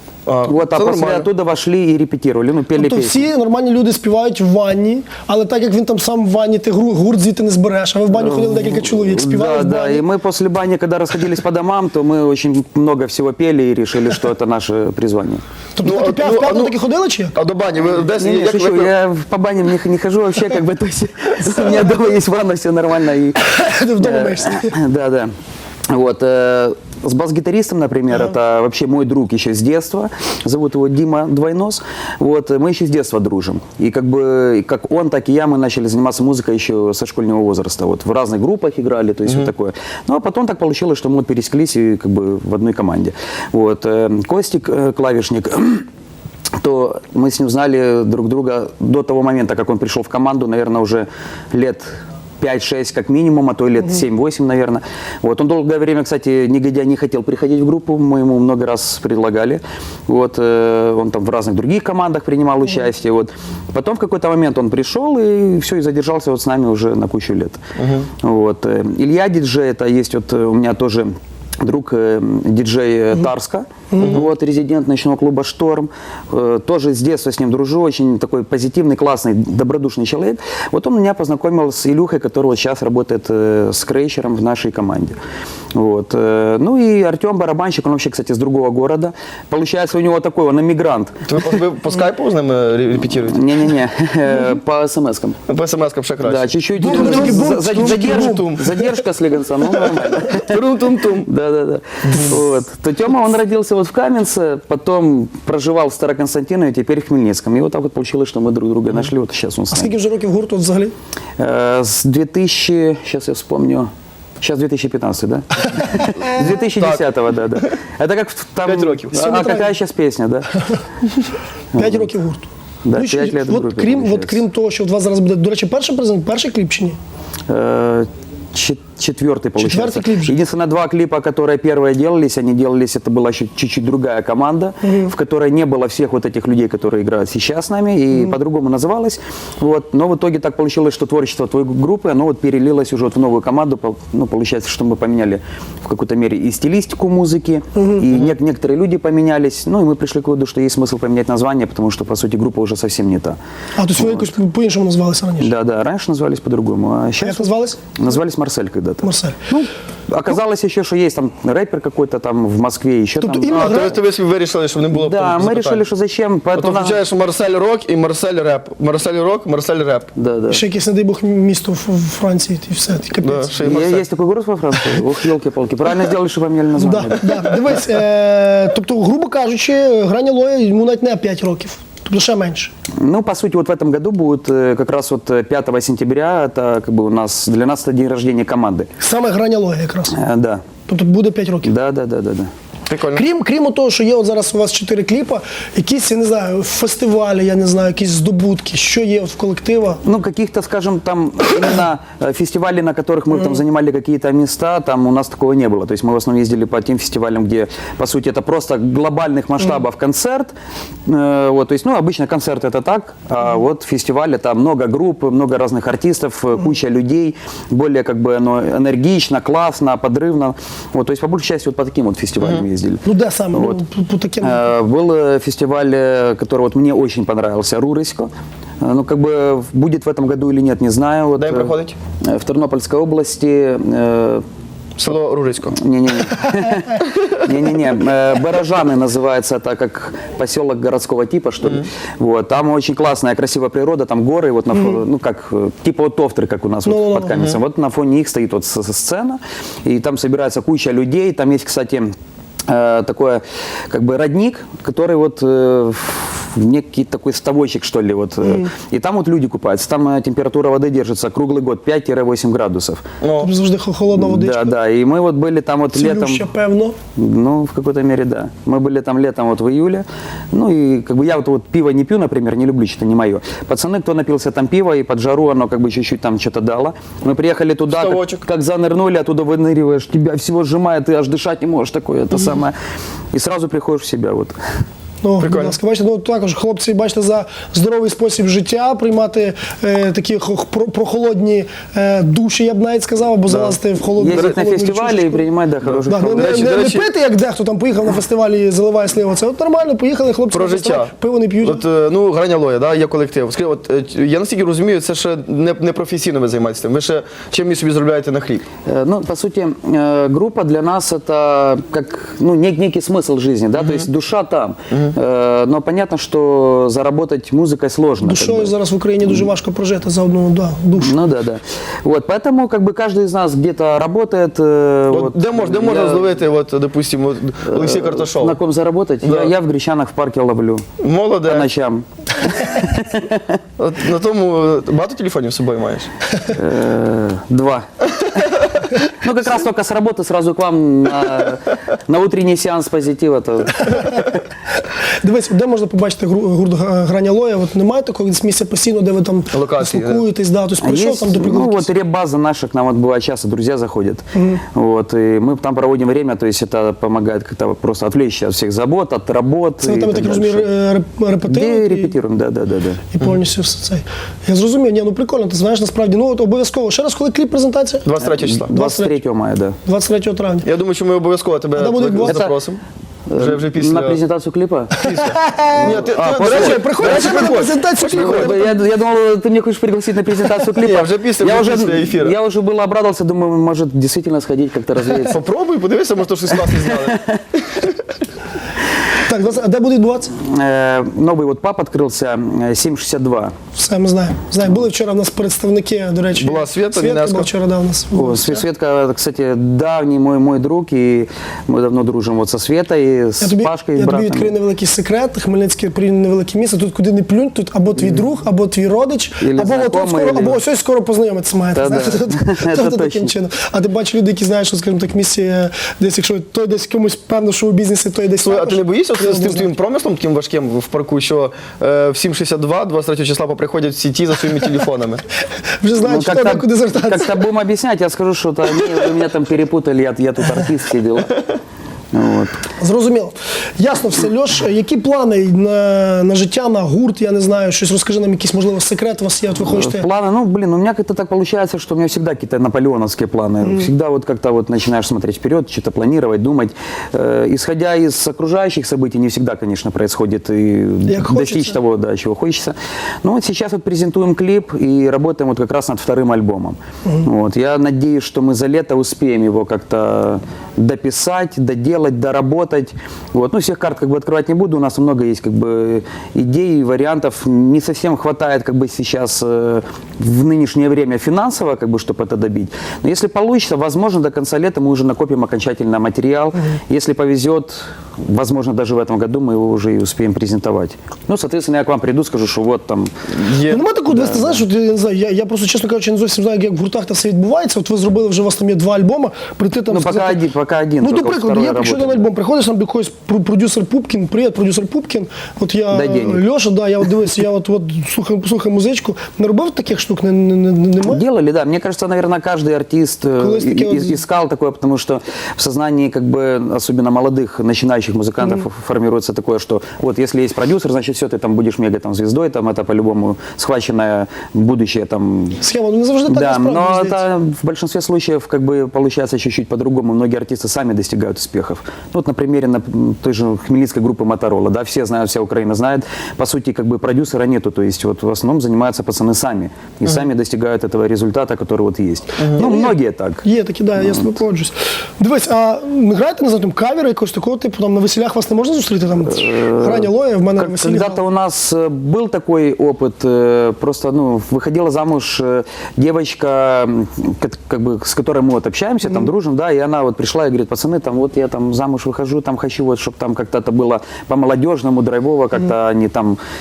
а, От, а после нормально. оттуда вошли і репетировали, ну, пели ну, Тобто песни. всі нормальні люди співають в ванні, але так як він там сам в ванні, ти гру- гурт звідти не збереш, а ви в баню ходили декілька чоловік, співали Да, в да, бані. и мы после бани, когда расходились по домам, то мы очень много всего пели и решили, что это наше призвание. Тобто Ну, а- таки ну, в а п'ятницю ну- таки ходили чи? А до бані, ви десь Не, не, як шучу, ви- я по баням не, не хожу вообще, как бы, то у меня дома есть ванна, все нормально. И, Ти вдома мишся. да, да. Вот, э, с бас-гитаристом, например, это вообще мой друг еще с детства. Зовут его Дима Двойнос. Вот, мы еще с детства дружим. И как бы как он, так и я, мы начали заниматься музыкой еще со школьного возраста. Вот в разных группах играли, то есть вот такое. Ну, а потом так получилось, что мы вот пересеклись и как бы в одной команде. Вот, э, Костик, э, клавишник, то мы с ним знали друг друга до того момента, как он пришел в команду, наверное, уже лет 5-6 как минимум, а то и лет 7-8, наверное. Вот. Он долгое время, кстати, негодяй не хотел приходить в группу, мы ему много раз предлагали. Вот. э, Он там в разных других командах принимал участие. Вот. Потом в какой-то момент он пришел и все, и задержался вот с нами уже на кучу лет. Вот. э, Илья диджей, это есть вот э, у меня тоже друг э, диджей э, Тарска, вот, резидент ночного клуба «Шторм». Э, тоже с детства с ним дружу, очень такой позитивный, классный, добродушный человек. Вот он меня познакомил с Илюхой, который вот сейчас работает э, с Крейчером в нашей команде. Вот. э, ну и Артем Барабанщик, он вообще, кстати, с другого города. Получается у него такой, он эмигрант. Ви, по- скайпу з ними ре- репетируєте? Не-не-не, э, по смс-кам. По смс-кам краще. Да, чуть-чуть э, задержка, задержка слегонца, ну нормально. Турум-тум-тум. Да, да, да, да. Вот. То Тема, он родился вот в Каменце, потом проживал в Староконстантинове, а теперь в Хмельницком. И вот так вот получилось, что мы друг друга нашли, вот сейчас он а с А нами. скільки вже років гурту взагалі? Э, с 2000, сейчас я вспомню, сейчас 2015, да? С 2010, да, да. Это как там... Пять роков. А, а какая сейчас песня, да? П'ять років гурту. Да, ну і що- п'ять лет вот от, групі, крім, от виходить. крім того, що у вас зараз буде, до речі, перший презент, перший кліп чи ні? Э, чет- Четвертый, получается. Четвертый клип же. Единственное, два клипа, которые первые делались, они делались, это была еще чуть-чуть другая команда, в которой не было всех вот этих людей, которые играют сейчас с нами, и по-другому называлась. Вот. Но в итоге так получилось, что творчество твоей группы, оно вот перелилось уже вот в новую команду. Ну, получается, что мы поменяли в какой-то мере и стилистику музыки, и нек- некоторые люди поменялись. Ну, и мы пришли к выводу, что есть смысл поменять название, потому что, по сути, группа уже совсем не та. А, тобто ви якось по-іншому назвалися раніше. Да, да, раньше назывались по-другому, а сейчас назвались? назвались Марсель куда-то. Марсель. Ну, Оказалось еще, що є там репер какой-то там в Москві. Ще тобто, там. А, то, есть ви вирішили, що не було Да, ми вирішили, що зачем. Поэтому... От виходить, що Марсель рок і Марсель реп. Марсель рок, Марсель реп. Да, да. Ще якесь, не дай Бог, місто в Франції, і все, ти капець. Да, ще є, є такий город во Франції? Ох, елки-палки. Правильно зробили, що поміняли названня. Да, да. Дивись, е, э, тобто, грубо кажучи, Граня Лоя йому навіть не 5 років ще менше. Ну, по сути, вот в этом году будет э, как раз вот э, 5 сентября, это как бы у нас, для нас это день рождения команды. Саме граня Лоя якраз. Э, Да, Тобто буде 5 років. да, да, да, да, да. Прикольно. Крім крім того, що є от зараз у вас чотири кліпа, якісь, я не знаю, фестивалі, я не знаю, якісь здобутки, що є от в колектива? Ну, каких-то, скажем, там именно э, фестивалей, на которых мы там занимали какие-то места, там у нас такого не было. То есть мы в основном ездили по тем фестивалям, где, по сути, это просто глобальных масштабов концерт. Э, вот, то есть, ну, обычно концерт это так, а вот фестиваль это много групп, много разных артистов, э, куча людей, более как бы оно энергично, классно, подрывно. Вот, то есть, по большей части, вот по таким вот фестивалям ездили. Ну де саме? Вот. Ну, по, по таким. Э, Был фестиваль, э, который вот мне очень понравился, Рурысько. Э, Ну, как бы будет в этом году или нет, не знаю. Вот, Де проходить? В Тернопольской области. э, Село Рурицько. Не-не-не. Не-не-не. Баражаны называется, это как поселок городского типа, что ли. Вот. Там очень классная, красивая природа, там горы, вот на фо- ну как, типа вот тофтры, как у нас вот Ну-ну-ну. под Каменцем. Вот на фоне их стоит вот сцена, и там собирается куча людей. Там есть, кстати, такое как бы родник, который вот э, некий такой ставочек, что ли, вот. э, И там вот люди купаются. Там э, температура воды держится круглый год 5-8 градусов. Ну, завжди хо- холодна водичка. Да, да. И мы вот были там вот летом. Цілюща, певно. Ну, в какой-то мере, да. Мы были там летом вот в июле. Ну, и как бы я вот, вот пиво не пью, например, не люблю, что-то не мое. Пацаны, кто напился там пива, и под жару оно как бы чуть-чуть там что-то дало. Мы приехали туда, как, Ставочек. как занырнули, оттуда выныриваешь, тебя всего сжимает, ты аж дышать не можешь, такое, это самое. И сразу приходишь в себя вот. Ну, Прикольно. ласка, бачите, ну також хлопці, бачите, за здоровий спосіб життя приймати е, такі хо- прохолодні е, душі, я б навіть сказав, або залазити в холодну Ездить на холодну фестивале и да, хороших Да, ну, не, речі, не, не речі- пити, як дехто там поїхав на фестивалі і заливає сливо. Це от нормально, поїхали хлопці Про життя. пиво не п'ють. От, е, ну, грання лоя, да, є колектив. Скажи, от, е, я настільки розумію, це ще не, не професійно ви займаєтеся тим. Ви ще чим собі зробляєте на хліб. Э, Ну, по суті, е, група для нас это как ну, нек- некий смысл жизни, да, то есть душа там. Но понятно, что заработать музыкой сложно. Душою зараз в Украине дуже важко прожить, за одну да, душу. Ну да, да. Вот, поэтому как бы каждый из нас где-то работает. Э, вот От, вот, де мож, де можна я- зловити, э, от, допустимо, э, Олексій Карташов? На ком заработать? Да. Я, я в Гречанах в парке ловлю. По ночам. На тому е, бату телефоне с собой собою маєш? Е, два. Ну, как раз только с работы сразу к вам на, на утренній сеанс позитива. То... Дивись, де можна побачити гурт гранялоя? От немає такого якогось місця постійно, де ви там Локації, да. спілкуєтесь, да? Тобто а прийшов там до ну, вот реп-база наша, к нам вот бывает часто друзья заходят. Вот, и мы там проводим время, то есть это помогает как-то просто отвлечься от всех забот, от работы. Це ви там, я так розумію, ре- реп- репетируєте? репетируем, да, да, да, да. І повністю все це. Я зрозумів, ні, ну прикольно, ти знаєш, насправді, ну от обов'язково. Ще раз, коли кліп презентація? 23 числа. 23 23 мая, да. 23 травня. Я думаю, що ми обов'язково тебе Вона буде виклик- відбуватися. запросимо. Вже э, вже На після. презентацію кліпа? Ні, ти- ти- До презентацію. приходь. Я, я думал, ты меня хочешь пригласить на презентацию клипа. Не, після- я уже, ефіру. Я уже был обрадовался, думаю, может действительно сходить как-то развеяться. Попробуй, подивися, а може, то щось класне знали. Так, а де буде відбуватися? Е, новий от пап відкрився е, 7,62. Все, ми знаємо. Знаємо. Були вчора в нас представники, до речі. Була Света, Света була вчора, да, у нас. О, Светка, кстати, давній мой, мой друг, і ми давно дружимо от со Светою, з я тобі, Пашкою і Я братом. тобі відкрию невеликий секрет. Хмельницький прийняв невелике місце. Тут куди не плюнь, тут або твій друг, або твій родич, Ілі або от скоро, або ось скоро познайомитися маєте. таким чином. А ти бачиш люди, які знають, що, скажімо так, місці десь, якщо той десь комусь певно, що у бізнесі, той десь. А ти не боїшся з тим твоїм промислом таким важким в парку, що е, э, в 7.62, 23 числа поприходять в сіті за своїми телефонами. Вже знають, ну, что там куда Как-то будем объяснять, я скажу, что-то они- меня там перепутали, я, я тут артист, все дела. От. Зрозуміло. Ясно все. Льош, які плани на на життя, на гурт, я не знаю, щось розкажи нам, якийсь, можливо, секрет у вас є, от ви хочете. Планы, ну, блин, у меня как-то так получается, что у меня всегда какие-то наполеоновские планы. Mm. Всегда вот как-то вот начинаешь смотреть вперед, что-то планировать, думать. Э, исходя из окружающих событий, не всегда, конечно, происходит и Як достичь хочется. того, да, чего хочется. Ну вот сейчас вот презентуем клип и работаем вот как раз над вторым альбомом. Mm. Вот. Я надеюсь, что мы за лето успеем его как-то дописать, доделать доработать. Вот. Ну, всех карт как бы открывать не буду, у нас много есть как бы идей, вариантов. Не совсем хватает как бы сейчас э, в нынешнее время финансово, как бы, чтобы это добить. Но если получится, возможно, до конца лета мы уже накопим окончательно материал. Если повезет, возможно, даже в этом году мы его уже и успеем презентовать. Ну, соответственно, я к вам приду, скажу, что вот там. Є... Ну, Нема такого, да, знаешь, знаєш, я не знаю, я, я просто, чесно кажучи, не зовсім знаю, як в гуртах це все відбувається. вот ви зробили уже в основном там є два альбоми, прийти там. Ну, пока один, пока один. Ну, до прикладу, я прийшов на альбом, приходишь, там до якогось продюсер Пупкин, привет, продюсер Пупкин, вот я Дай да, я вот дивився, я вот вот слухав, слухав музичку. Не робив таких штук, не, не, не, не- немає? Делали, да. Мне кажется, наверное, каждый артист э, Колись и- и- искал такое, потому что в сознании, как бы, особенно молодых начинающих начинающих музыкантов mm-hmm. формируется такое, что вот если есть продюсер, значит все, ты там будешь мега там звездой, там это по-любому схваченное будущее там. Схема, ну не завжди да, так. Да, но это в большинстве случаев как бы получается чуть-чуть по-другому. Многие артисты сами достигают успехов. Ну, вот на примере на той же хмельницкой группы Моторола, да, все знают, вся Украина знает. По сути, как бы продюсера нету, то есть вот в основном занимаются пацаны сами и mm-hmm. сами достигают этого результата, который вот есть. Mm-hmm. Ну, ну многие так. Є такі, да, я з ну, тобою погоджуюсь. Дивись, а не граєте на там кавери якогось такого типу там на весілях вас не можна зустріти там грані лоя, в мене весілля. Когда-то у нас э, был такой опыт, э, просто ну, выходила замуж э, девочка, как, бы, с которой мы вот общаемся, там дружим, да, и она вот пришла и говорит, пацаны, там вот я там замуж выхожу, там хочу вот, чтобы там как-то это было по-молодежному, драйвово, как-то а не там,